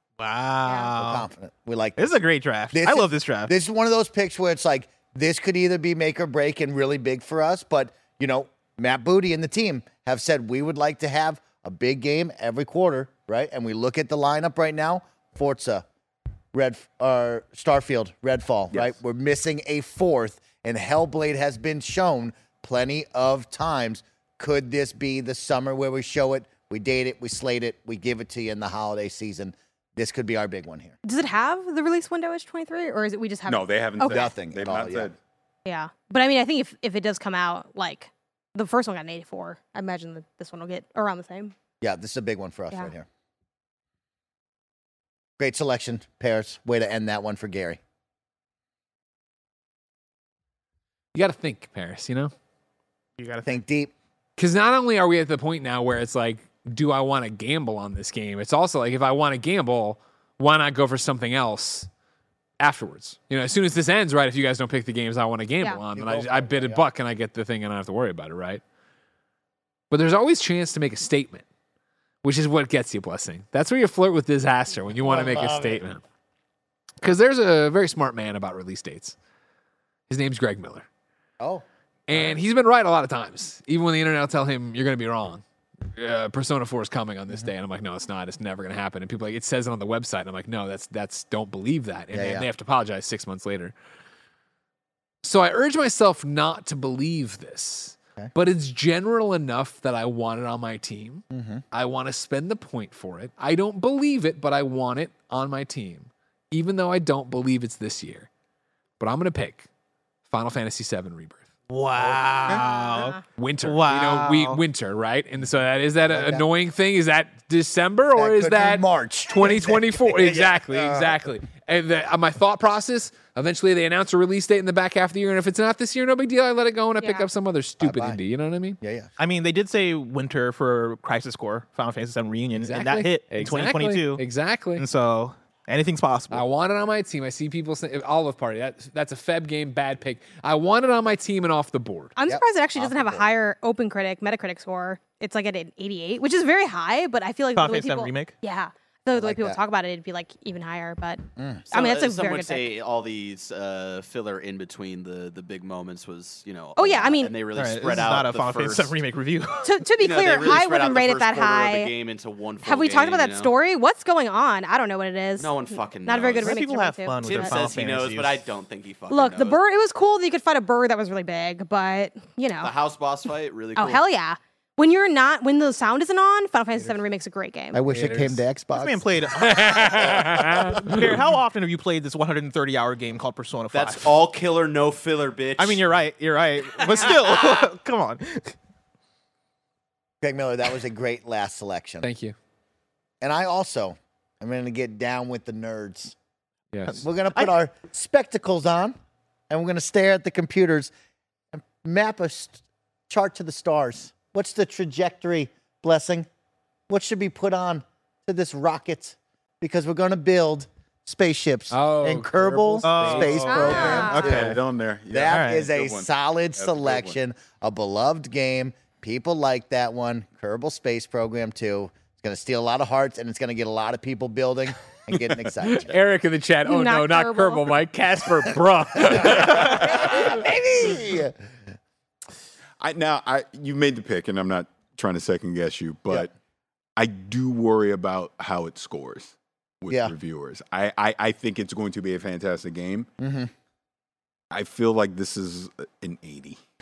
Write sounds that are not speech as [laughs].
Wow. We're confident. We like This is a great draft. This I is- love this draft. This is one of those picks where it's like this could either be make or break and really big for us, but you know, Matt Booty and the team have said we would like to have a big game every quarter, right? And we look at the lineup right now, Forza, Red or Starfield, Redfall, right? We're missing a fourth and Hellblade has been shown plenty of times. Could this be the summer where we show it, we date it, we slate it, we give it to you in the holiday season? This could be our big one here. Does it have the release window as 23 or is it we just have No, they haven't Okay. said. Nothing They've at all, not yeah. said. Yeah. But I mean, I think if, if it does come out, like the first one got an 84, I imagine that this one will get around the same. Yeah, this is a big one for us Yeah. right here. Great selection, Paris. Way to end that one for Gary. You got to think, Paris, you know? you gotta Think deep. Because not only are we at the point now where it's like, do I want to gamble on this game? It's also like, if I want to gamble, why not go for something else afterwards? You know, as soon as this ends, right? If you guys don't pick the games I want to gamble Yeah. on, You then go I, for I it, bid a yeah. buck and I get the thing and I don't have to worry about it, right? But there's always chance to make a statement, which is what gets you blessing. That's where you flirt with disaster when you want to make a statement. Because there's a very smart man about release dates. His name's Greg Miller. Oh, And he's been right a lot of times, even when the internet will tell him you're going to be wrong. Uh, Persona 4 is coming on this Mm-hmm. day, and I'm like, no, it's not. It's never going to happen. And people are like, it says it on the website, and I'm like, no, that's that's don't believe that. And Yeah, they, yeah. they have to apologize six months later. So I urge myself not to believe this, but it's general enough that I want it on my team. Mm-hmm. I want to spend the point for it. I don't believe it, but I want it on my team, even though I don't believe it's this year. But I'm going to pick Final Fantasy VII Rebirth Wow. winter. Wow. You know, we winter, right? And so that is that a annoying thing? Is that December or is could be that March? [laughs] Uh. 2024? exactly, exactly. And the, uh, my thought process. Eventually, they announce a release date in the back half of the year, and if it's not this year, no big deal. I let it go and I pick Yeah. up some other stupid Bye-bye. indie. You know what I mean? yeah, yeah. I mean, they did say winter for Crisis Core, Final Fantasy VII Reunion, and that hit in Exactly. 2022. Exactly. And so anything's possible. I want it on my team. I see people saying Olive Party. That, that's a Feb game, bad pick. I want it on my team and off the [laughs] board. I'm Yep. surprised it actually doesn't have a Possible. higher open critic, Metacritic score. It's like at an 88, which is very high, but I feel like Final the way Fantasy VII people, Remake? Yeah. The, the way like people that. Mm. talk about it, it'd be like even higher, but I Some- mean, that's a uh, some very would good pick. say all these uh, filler in between the the big moments was you know. a Oh, yeah, I lot, mean- and they really All right, spread this is out not a the Final first. Fantasy VII remake review. To, to be you know, they clear, really I spread out wouldn't the rate it first that quarter of the high. game into one full Have we talked game, about that you know? story? What's going on? I don't know what it is. No one fucking Not a very knows. good Let remake. people to have relate to. fun with Tim their says Final he knows, Fantasies. but I don't think he fucking Look, the knows. bird. It was cool that you could fight a bird that was really big, but you know. The house boss fight, really cool. Oh hell yeah! When you're not, when the sound isn't on, Final Fantasy VII Remake's a great game. I wish it came to Xbox. This man played. Bear, how often have you played this 130 hour game called Persona 5? That's all killer, no filler, bitch. I mean, you're right. You're right. [laughs] But still, [laughs] come on. Greg Miller, that was a great last selection. Thank you. and I also, I'm going to get down with the nerds. Yes. We're going to put our spectacles on and we're going to stare at the computers and map a st- chart to the stars. What's the trajectory, blessing? What should be put on to this rocket? Because we're going to build spaceships Oh, and Kerbal, Kerbal Space Space Program. Ah. too. Yeah, it on there. Yeah. That Alright. is a Good one. solid a good one. selection, a beloved game. People like that one. Kerbal Space Program too. It's gonna steal a lot of hearts, and it's gonna get a lot of people building and [laughs] getting excited. Eric in the chat. Oh no, Not not Kerbal. Kerbal, Mike. Casper, [laughs] bruh. Maybe. I now I you made the pick, and I'm not trying to second guess you, but I do worry about how it scores with Yeah. reviewers. I, I I think it's going to be a fantastic game. I feel like this is an 80.